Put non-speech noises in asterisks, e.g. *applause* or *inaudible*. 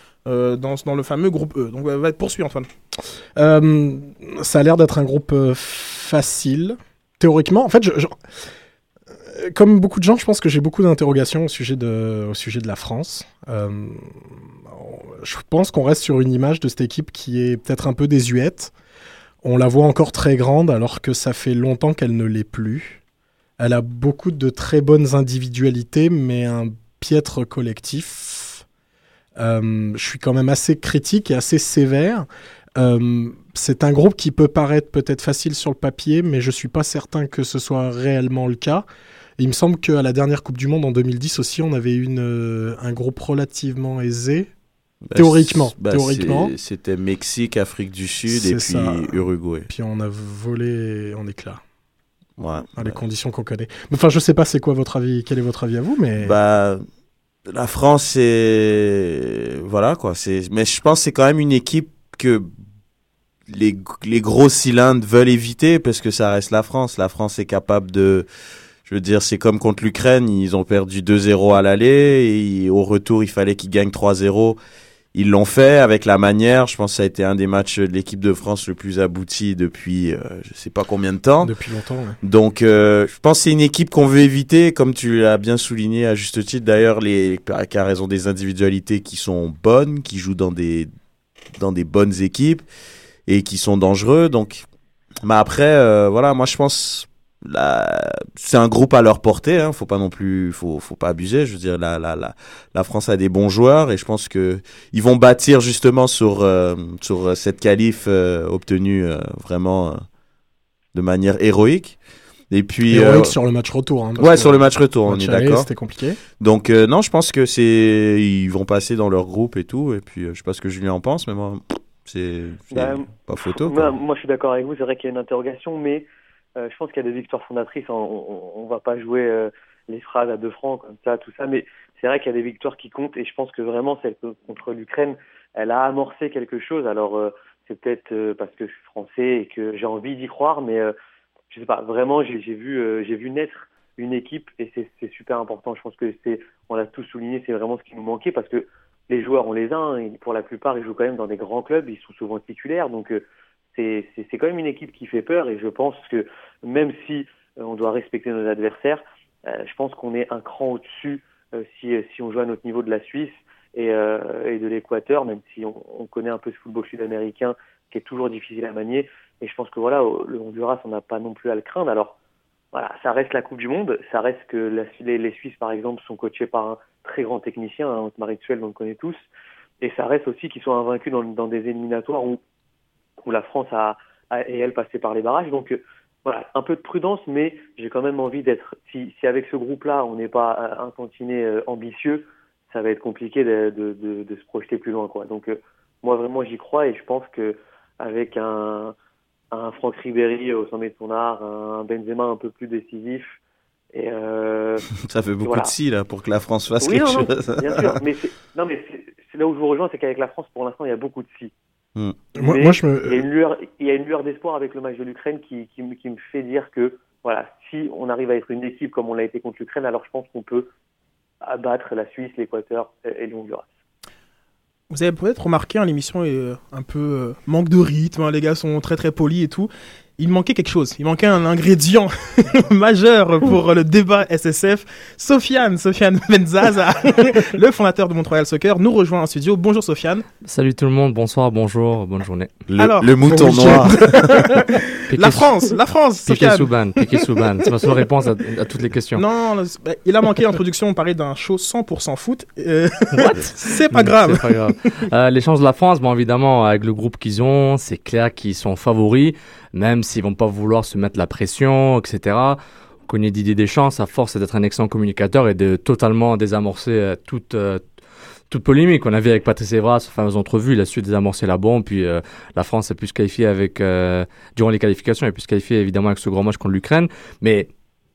euh, dans, dans le fameux groupe E. Donc euh, va poursuivre Antoine. Euh, ça a l'air d'être un groupe euh, facile, théoriquement. En fait, comme beaucoup de gens, je pense que j'ai beaucoup d'interrogations au, sujet de- au sujet de la France. Euh, je pense qu'on reste sur une image de cette équipe qui est peut-être un peu désuète. On la voit encore très grande alors que ça fait longtemps qu'elle ne l'est plus. Elle a beaucoup de très bonnes individualités, mais un piètre collectif. Je suis quand même assez critique et assez sévère. Euh, c'est un groupe qui peut paraître peut-être facile sur le papier, mais je suis pas certain que ce soit réellement le cas. Et il me semble qu'à la dernière Coupe du Monde en 2010 aussi, on avait une, euh, un groupe relativement aisé. bah, théoriquement, bah, théoriquement. C'était Mexique, Afrique du Sud et puis ça. Uruguay. Puis on a volé en éclat, Ouais. dans les conditions qu'on connaît. Enfin, je sais pas c'est quoi votre avis, quel est votre avis à vous, mais Bah, la France, c'est. Voilà, quoi. c'est Mais je pense que c'est quand même une équipe que les, les gros cylindres veulent éviter parce que ça reste la France. La France est capable de. Je veux dire, c'est comme contre l'Ukraine, ils ont perdu 2-0 à l'aller et au retour, il fallait qu'ils gagnent 3-0. ils l'ont fait avec la manière. Je pense que ça a été un des matchs de l'équipe de France le plus abouti depuis euh, je sais pas combien de temps. Depuis longtemps. ouais. Donc, euh, je pense que c'est une équipe qu'on veut éviter, comme tu l'as bien souligné à juste titre. D'ailleurs, les a raison des individualités qui sont bonnes, qui jouent dans des dans des bonnes équipes et qui sont dangereux. Donc, mais après, euh, voilà, moi je pense c'est un groupe à leur portée. Hein, faut pas non plus, faut faut pas abuser. Je veux dire, la la la, la France a des bons joueurs et je pense que ils vont bâtir justement sur euh, sur cette qualif euh, obtenue vraiment de manière héroïque. Et puis Héroïque euh, sur le match retour. Hein, ouais, sur le match retour, on est d'accord. C'était compliqué. Donc euh, non, je pense que c'est ils vont passer dans leur groupe et tout. Et puis euh, je sais pas ce que Julien en pense, mais moi c'est c'est Bah, pas photo. Moi, quoi. moi, je suis d'accord avec vous. C'est vrai qu'il y a une interrogation, mais euh, je pense qu'il y a des victoires fondatrices. On, on, on va pas jouer euh, les phrases à deux francs comme ça, tout ça, mais c'est vrai qu'il y a des victoires qui comptent. Et je pense que vraiment celle contre l'Ukraine, elle a amorcé quelque chose. Alors euh, c'est peut-être euh, parce que je suis français et que j'ai envie d'y croire, mais euh, je sais pas. Vraiment, j'ai vu, euh, j'ai vu naître une équipe et c'est super important. Je pense que c'est, on l'a tous souligné, c'est vraiment ce qui nous manquait parce que les joueurs, on les a. hein, pour la plupart, ils jouent quand même dans des grands clubs. Ils sont souvent titulaires, donc euh, c'est quand même une équipe qui fait peur. Et je pense que même si euh, on doit respecter nos adversaires, euh, je pense qu'on est un cran au-dessus si si on joue à notre niveau de la Suisse et, et de l'Équateur, même si on, on connaît un peu ce football sud-américain qui est toujours difficile à manier. Et je pense que voilà, le Honduras, on n'a pas non plus à le craindre. Alors voilà, ça reste la Coupe du Monde. Ça reste que les, Suisses, par exemple, sont coachés par un très grand technicien, hein, Otmar Hitzfeld, on le connaît tous. Et ça reste aussi qu'ils sont invaincus dans, des éliminatoires où, la France a, et elle passé par les barrages. Donc euh, voilà, un peu de prudence, mais j'ai quand même envie d'être. Si, avec ce groupe-là, on n'est pas euh, un tantinet euh, ambitieux, ça va être compliqué de, se projeter plus loin. Donc euh, moi vraiment j'y crois et je pense que avec un, un Franck Ribéry au sommet de son art, un Benzema un peu plus décisif et euh, *laughs* Ça fait beaucoup Voilà. de si là pour que la France fasse oui, quelque non, non, chose. bien sûr, *laughs* mais c'est, non mais c'est, là où je vous rejoins, c'est qu'avec la France pour l'instant il y a beaucoup de si. Moi, Mais moi, je Il y a une lueur, il y a une lueur d'espoir avec le match de l'Ukraine qui, qui, me- qui me fait dire que voilà, si on arrive à être une équipe comme on l'a été contre l'Ukraine, alors je pense qu'on peut abattre la Suisse, l'Équateur et et le Honduras. Vous avez peut-être remarqué, hein, l'émission est euh, un peu euh, manque de rythme, hein, les gars sont très très polis et tout. Il manquait quelque chose, il manquait un ingrédient *laughs* majeur pour le débat SSF. Sofiane, Sofiane Benzaza, *laughs* le fondateur de Montreal Soccer, nous rejoint en studio. Bonjour Sofiane. Salut tout le monde, bonsoir, bonjour, bonne journée. Le, Alors, le mouton noir. *laughs* La France, la France, Piqué Sofiane. Souban, Piqué Souban. C'est ma seule réponse à, à toutes les questions. Non, il a manqué l'introduction, on parlait d'un show 100% foot. Euh, c'est pas grave. C'est pas grave. Euh, les chances de la France, bon évidemment, avec le groupe qu'ils ont, c'est clair qu'ils sont favoris, même s'ils vont pas vouloir se mettre la pression, etc. On connaît Didier Deschamps, sa force c'est d'être un excellent communicateur et de totalement désamorcer euh, toute, euh, toute polémique. On a vu avec Patrice Evra, sa fameuse entrevue, il a su désamorcer la bombe, puis euh, la France a pu se qualifier avec, durant les qualifications, elle a pu se qualifier évidemment avec ce grand match contre l'Ukraine, mais